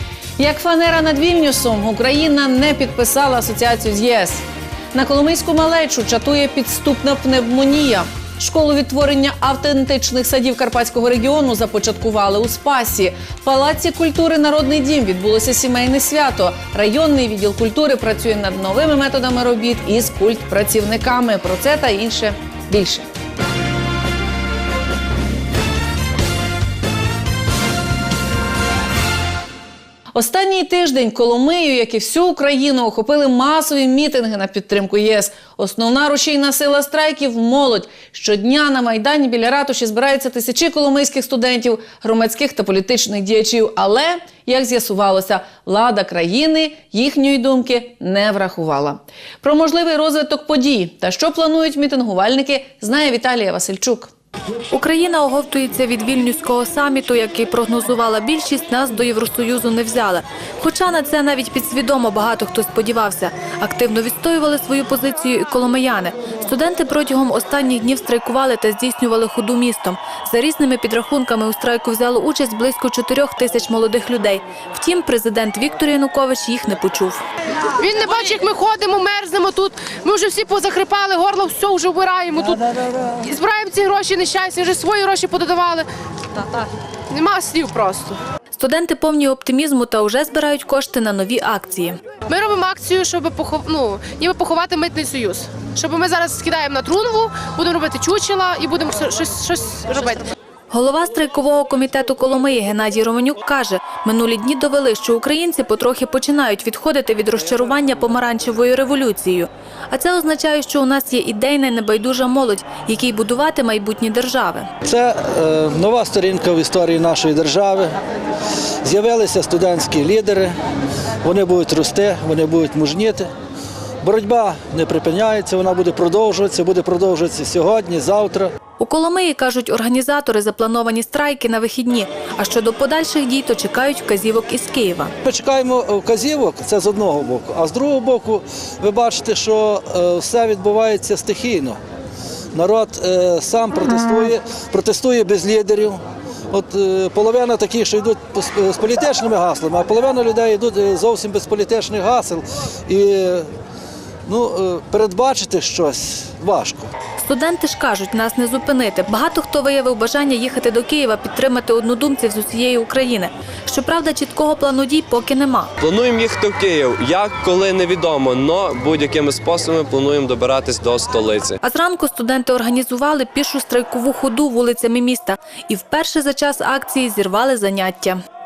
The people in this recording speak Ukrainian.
Як фанера над Вільнюсом, Україна не підписала асоціацію з ЄС. На Коломийську малечу чатує підступна пневмонія. Школу відтворення автентичних садів Карпатського регіону започаткували у Спасі. В Палаці культури Народний дім відбулося сімейне свято. Районний відділ культури працює над новими методами робіт із культпрацівниками. Про це та інше більше. Останній тиждень Коломию, як і всю Україну, охопили масові мітинги на підтримку ЄС. Основна рушійна сила страйків молодь. Щодня на майдані біля ратуші збираються тисячі коломийських студентів, громадських та політичних діячів. Але як з'ясувалося, влада країни їхньої думки не врахувала. Про можливий розвиток подій та що планують мітингувальники, знає Віталія Васильчук. Україна оговтується від вільнюського саміту, який прогнозувала більшість, нас до Євросоюзу не взяли. Хоча на це навіть підсвідомо багато хто сподівався. Активно відстоювали свою позицію і коломияни. Студенти протягом останніх днів страйкували та здійснювали ходу містом. За різними підрахунками у страйку взяло участь близько 4 тисяч молодих людей. Втім, президент Віктор Янукович їх не почув. Він не бачить, як ми ходимо, мерзнемо тут. Ми вже всі позахрипали, горло все вже вбираємо тут. Збираємо ці гроші нещасні, вже свої гроші пододавали. Нема слів просто. Студенти повні оптимізму та вже збирають кошти на нові акції. Ми робимо акцію, щоб похов... ну, ніби поховати митний союз. Щоб ми зараз скидаємо на трунву, будемо робити чучела і будемо щось, щось робити. Голова страйкового комітету Коломиї Геннадій Романюк каже, минулі дні довели, що українці потрохи починають відходити від розчарування помаранчевою революцією. А це означає, що у нас є ідейна небайдужа молодь, якій будувати майбутні держави. Це е, нова сторінка в історії нашої держави. З'явилися студентські лідери, вони будуть рости, вони будуть мужніти. Боротьба не припиняється, вона буде продовжуватися, буде продовжуватися сьогодні, завтра. У Коломиї, кажуть організатори, заплановані страйки на вихідні. А щодо подальших дій, то чекають вказівок із Києва. Ми чекаємо вказівок, це з одного боку. А з другого боку, ви бачите, що е, все відбувається стихійно. Народ е, сам протестує, протестує без лідерів. От е, половина таких, що йдуть з політичними гаслами, а половина людей йдуть е, зовсім без політичних гасел. І е, ну, е, передбачити щось важко. Студенти ж кажуть, нас не зупинити. Багато хто виявив бажання їхати до Києва, підтримати однодумців з усієї України. Щоправда, чіткого плану дій поки нема. Плануємо їхати в Київ. Як, коли невідомо, але будь-якими способами плануємо добиратись до столиці. А зранку студенти організували пішу страйкову ходу вулицями міста і вперше за час акції зірвали заняття.